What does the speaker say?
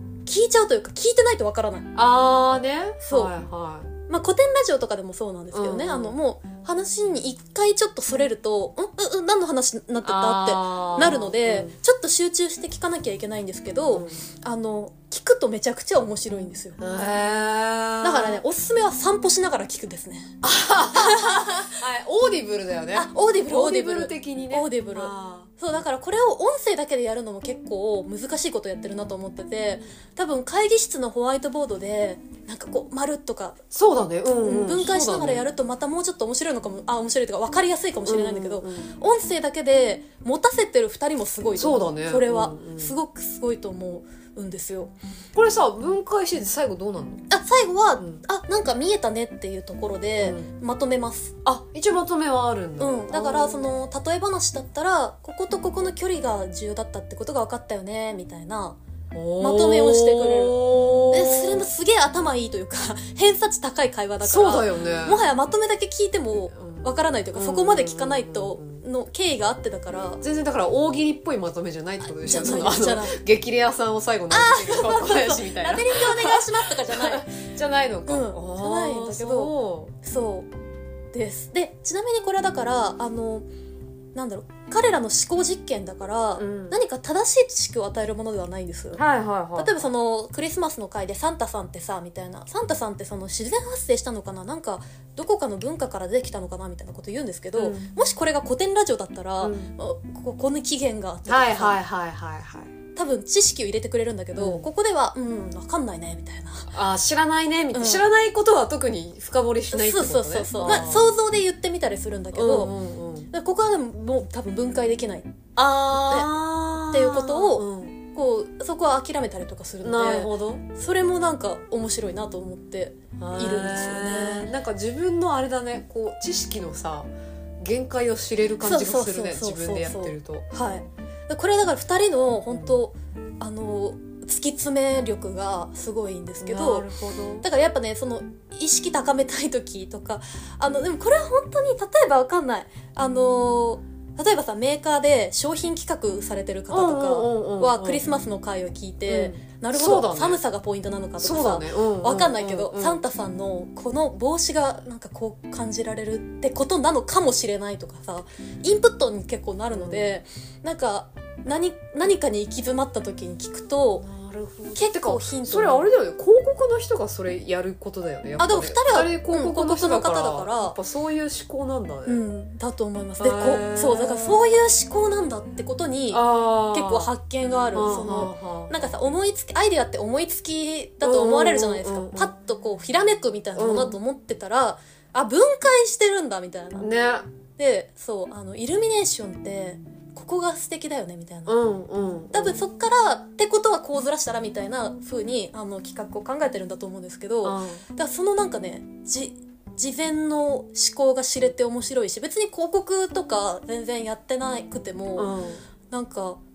聞いちゃうというか聞いてないとわからない、ああねそうはいはまあ、古典ラジオとかでもそうなんですけどね、うんうんあのもう話に一回ちょっとそれると、うん、うん、うん、何の話になってたってってなるので、ちょっと集中して聞かなきゃいけないんですけど、あの、聞くとめちゃくちゃ面白いんですよ。だだからね、おすすめは散歩しながら聞くですね。オーディブルだよねあ、オーディブル、オオーーディディブルブル。的にねオーディブル。そう、だからこれを音声だけでやるのも結構難しいことやってるなと思ってて、多分会議室のホワイトボードで、なんかこう、丸とか、そうだねうん、うん、分解しながらやるとまたもうちょっと面白いのかも、あ、面白いとか分かりやすいかもしれないんだけど、うううん音声だけで持たせてる二人もすごいと思そうだねそれは、うんうんすごくすごいと思うんですよこれさ分解してて最後どうなるのあ最後は、うんあなんか見えたねっていうところでまとめます、あ一応まとめはあるんだ、うん、だからそのの例え話だったらこことここの距離が重要だったってことが分かったよねみたいなまとめをしてくれるええそれもすげえ頭いいというか 偏差値高い会話だかそうだらよねもはやまとめだけ聞いてもうん分からないというかそこまで聞かないとうんの経緯があってだから全然だから大喜利っぽいまとめじゃないってことでしょじゃないそのじゃあないの激レアさんを最後にってくる小林みたいラ なベリングお願いしますとかじゃないじゃないのか、うんあーじゃないんだけどそそうですでちなみにこれはだからあのなんだろう彼らの思考実験だから、うん何か正しい知識を与えるものではないんですようはいはいはい例えばそのクリスマスの回で「サンタさんってさ」みたいな「サンタさんってその自然発生したのかななんかどこかの文化からできたのかな」みたいなこと言うんですけど、うんもしこれが古典ラジオだったら、うんあこここの起源があってとかはいさはいはいはいはい多分知識を入れてくれるんだけど、うんここでは「うんわかんないね」みたいな。あー知らないねみたいな、うん知らないことは特に深掘りしそないってこうとねそうそうそう、まあ、う想像で言ってみたりするんだけど、うんうんうんだからここはでももう多分分解できないあーっていうことをうんこうそこは諦めたりとかするなるのほどでそれもなんか面白いなと思っているんですよねへーなんか自分のあれだねこう知識のさ限界を知れる感じがするねそうそうそうそう自分でやってるとはいだからこれはだから2人の本当、あの突き詰め力がすごいんですけなどるほどだからやっぱねその意識高めたい時とかあのでもこれは本当に例えばわかんないあの例えばさメーカーで商品企画されてる方とか、はクリスママスの会を聞いスて、なるそうほだど、ね寒さがポイントなのかとそかうさ、だねうんわかんないけど、うんうんサンタさんのこの帽子がなんかこう感じられるってことなのかもしれないとかさインプットに結構なるので、なんか何何かに行き詰まった時に聞くとなるほど結構ヒントそれあれだよね広告の人がそれやることだよねやっぱねあでも二人は二人広告の人だから,、うん広告の方だからやっぱそういう思考なんだね、うん、だと思います。でこへーそうだからそういう思考なんだってことに結あー構発見があるうんそのうんうんなんかさ思いつきアイデアって思いつきだと思われるじゃないですうんかうんうんうんパッとこうひらめくみたいなものだと思ってたら、あ分解してるんだみたいな。ねでそうあのイルミネーションってここが素敵だよねみたいな。うんうん多分そっからってことはこうずらしたらみたいな風にあの企画を考えてるんだと思うんですけどだかうんらそのなんかねじ事前の思考が知れて面白いし別に広告とか全然やってなくても、うんなんか